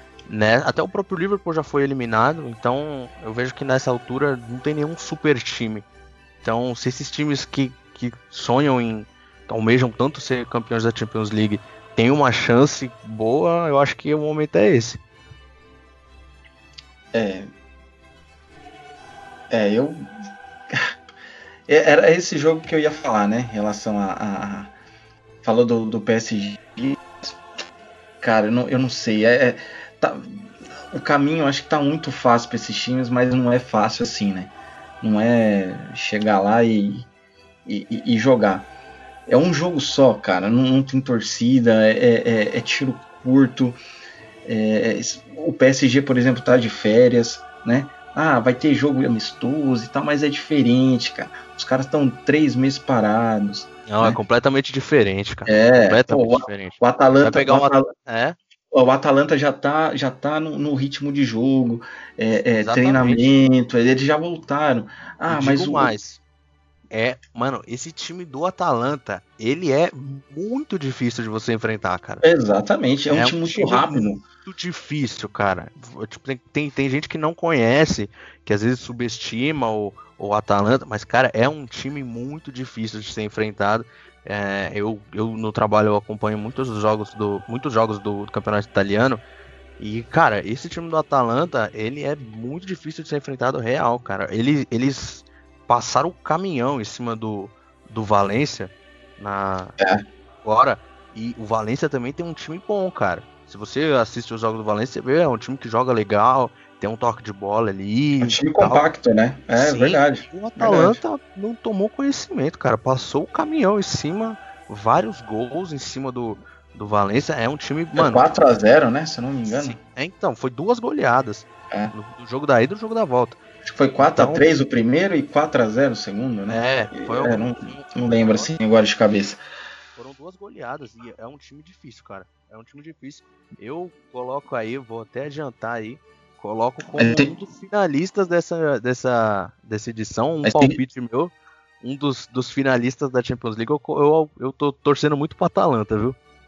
né? Até o próprio Liverpool já foi eliminado, então eu vejo que nessa altura não tem nenhum super time. Então, se esses times que, que sonham em almejam tanto ser campeões da Champions League, tem uma chance boa, eu acho que o momento é esse. É. É, eu. É, Era esse jogo que eu ia falar, né? Em relação a. a- a- Falou do, do PSG. Cara, eu não, eu não sei. É, é- tá- O caminho acho que tá muito fácil pra esses times, mas não é fácil assim, né? Não é chegar lá e, e, e- e jogar. É um jogo só, cara. Não, não tem torcida, é- é- é- é tiro curto. É, es- o PSG, por exemplo, tá de férias, né? Ah, vai ter jogo amistoso e tal, mas é diferente, cara. Os caras estão três meses parados. Não, é, É. completamente diferente, cara. É, pô, completamente o, diferente. o Atalanta, Vai pegar o uma- Atal- É, o Atalanta já tá, já tá no, no ritmo de jogo, é, é, Exatamente. treinamento, eles já voltaram. Ah, e mas digo o, mais. É, mano, esse time do Atalanta, ele é muito difícil de você enfrentar, cara. Exatamente, é um É um time muito time- rápido. muito difícil, cara. Tipo, tem, tem, tem gente que não conhece, que às vezes subestima o, o Atalanta, mas, cara, é um time muito difícil de ser enfrentado. É, eu, eu no trabalho eu acompanho muitos jogos do, muitos jogos do campeonato italiano. E, cara, esse time do Atalanta, ele é muito difícil de ser enfrentado real, cara. Eles, eles passaram o caminhão em cima do, do Valência na É. agora. E o Valência também tem um time bom, cara. Se você assiste os jogos do Valência, você vê, é um time que joga legal, tem um toque de bola ali. É um time e tal. compacto, né? É Sim, verdade. O Atalanta não tomou conhecimento, cara. Passou o caminhão em cima, vários gols em cima do, do Valência. É um time, mano. 4x0, né? Se eu não me engano. Sim. É, então, foi duas goleadas. É. No, no jogo da ida e no jogo da volta. Acho que foi Então- 4x3 o primeiro e 4x0 o segundo, né? É, foi É, não- Não lembro assim agora de cabeça. Foram duas goleadas e é um time difícil, cara. É um time difícil. Eu coloco aí, vou até adiantar aí, coloco como Mas tem- um dos finalistas dessa, dessa, dessa edição, um Mas tem- palpite meu, um dos, dos finalistas da Champions League. Eu, co- eu, eu tô torcendo muito pra Atalanta, viu?